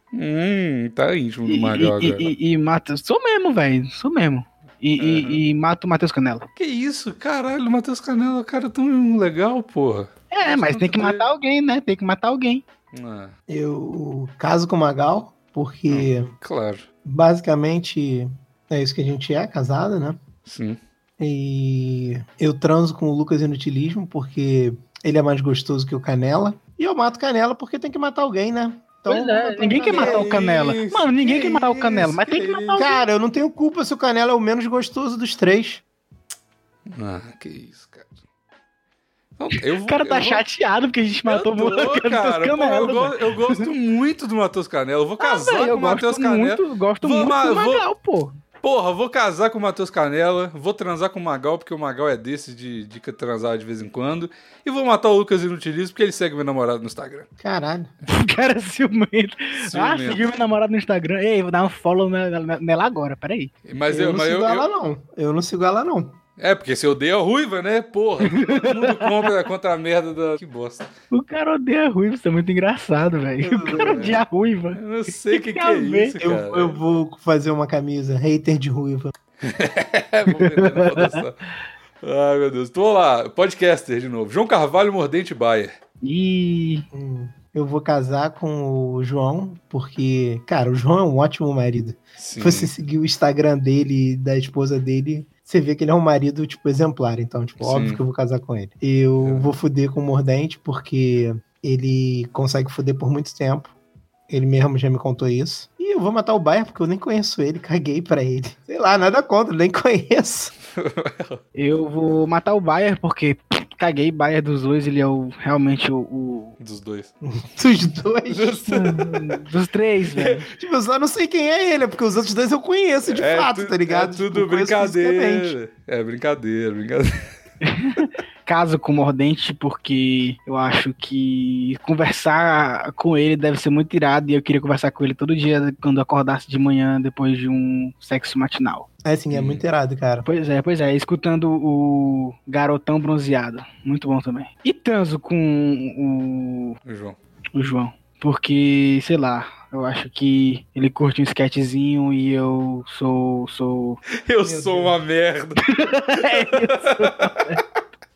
Hum, tá íntimo do E, Magal e, agora. e- e mata. Sou mesmo, velho. Sou mesmo. E, e- Uhum. e mata o Matheus Canela. Que isso, caralho, Matheus Canela, cara é tão legal, porra. É, mas tem que matar alguém, né? Tem que matar alguém. Ah, Eu caso com o Magal, porque claro, basicamente é isso que a gente é, casado, né? sim. E eu transo com o Lucas Inutilismo porque ele é mais gostoso que o Canela. E eu mato Canela porque tem que matar alguém, né? Então, Pois é, matou ninguém o quer Canela. matar o Canela. isso, Mano, ninguém que quer matar o Canela, isso, mas tem que que matar alguém. Cara, eu não tenho culpa se o Canela é o menos gostoso dos três. Ah, que isso, cara. Então, eu vou, O cara eu tá vou- chateado porque a gente matou eu o tô, moleque do cara. Pô, é Canela. eu, velho. Ah, go- eu gosto muito do Matheus Canela. Eu vou casar Velho, com o Matheus gosto Canela. muito, gosto Vou muito ma- do vou- Magal, pô. Porra, eu vou casar com o Matheus Canela. Vou transar com o Magal, porque o Magal é desse de, de transar de vez em quando. E vou matar o Lucas Inutilismo, porque ele segue meu namorado no Instagram. Caralho. O cara é ciumento. Ah, Ciumento. seguiu meu namorado no Instagram. Ei, vou dar um follow nela, nela agora, peraí. Mas eu eu, não mas sigo eu, eu- ela, não. Eu não sigo ela, não. É, porque se odeia a ruiva, né? Porra, todo mundo compra contra a merda da. Que bosta. O cara odeia a ruiva, isso é muito engraçado, velho. O É. cara odeia a ruiva. Eu não sei o que, que é a ver? isso, Eu, cara. eu vou fazer uma camisa, hater de ruiva. É, vou meter na rodação. Ai, meu Deus. Então, vamos lá. Podcaster de novo. João Carvalho Mordente Bayer. E Hum, Eu vou casar com o João, porque, cara, o João é um ótimo marido. Sim. Se você seguir o Instagram dele e da esposa dele, você vê que ele é um marido, tipo, exemplar. Então, tipo, Sim. óbvio que eu vou casar com ele. Eu É. vou fuder com o Mordente, porque ele consegue fuder por muito tempo. Ele mesmo já me contou isso. E eu vou matar o Bayer, porque eu nem conheço ele, caguei pra ele. Sei lá, nada contra, nem conheço. eu vou matar o Bayer, porque caguei Bayer dos dois, ele é o, realmente o- o. Dos dois. Dos dois. dos três, velho. Tipo, eu só não sei quem é ele, porque os outros dois eu conheço de É fato, tu- tá ligado? É tudo Tipo, conheço fisicamente. brincadeira. É brincadeira, brincadeira. caso com o Mordente, porque eu acho que conversar com ele deve ser muito irado e eu queria conversar com ele todo dia quando eu acordasse de manhã depois de um sexo matinal. É assim, é Hum. muito irado, cara. Pois é, pois é, escutando o Garotão Bronzeado. Muito bom também. E Tanzo com João. o, o João, porque, sei lá. Eu acho que ele curte um sketchzinho e eu sou. sou... Eu Meu sou Deus. uma merda.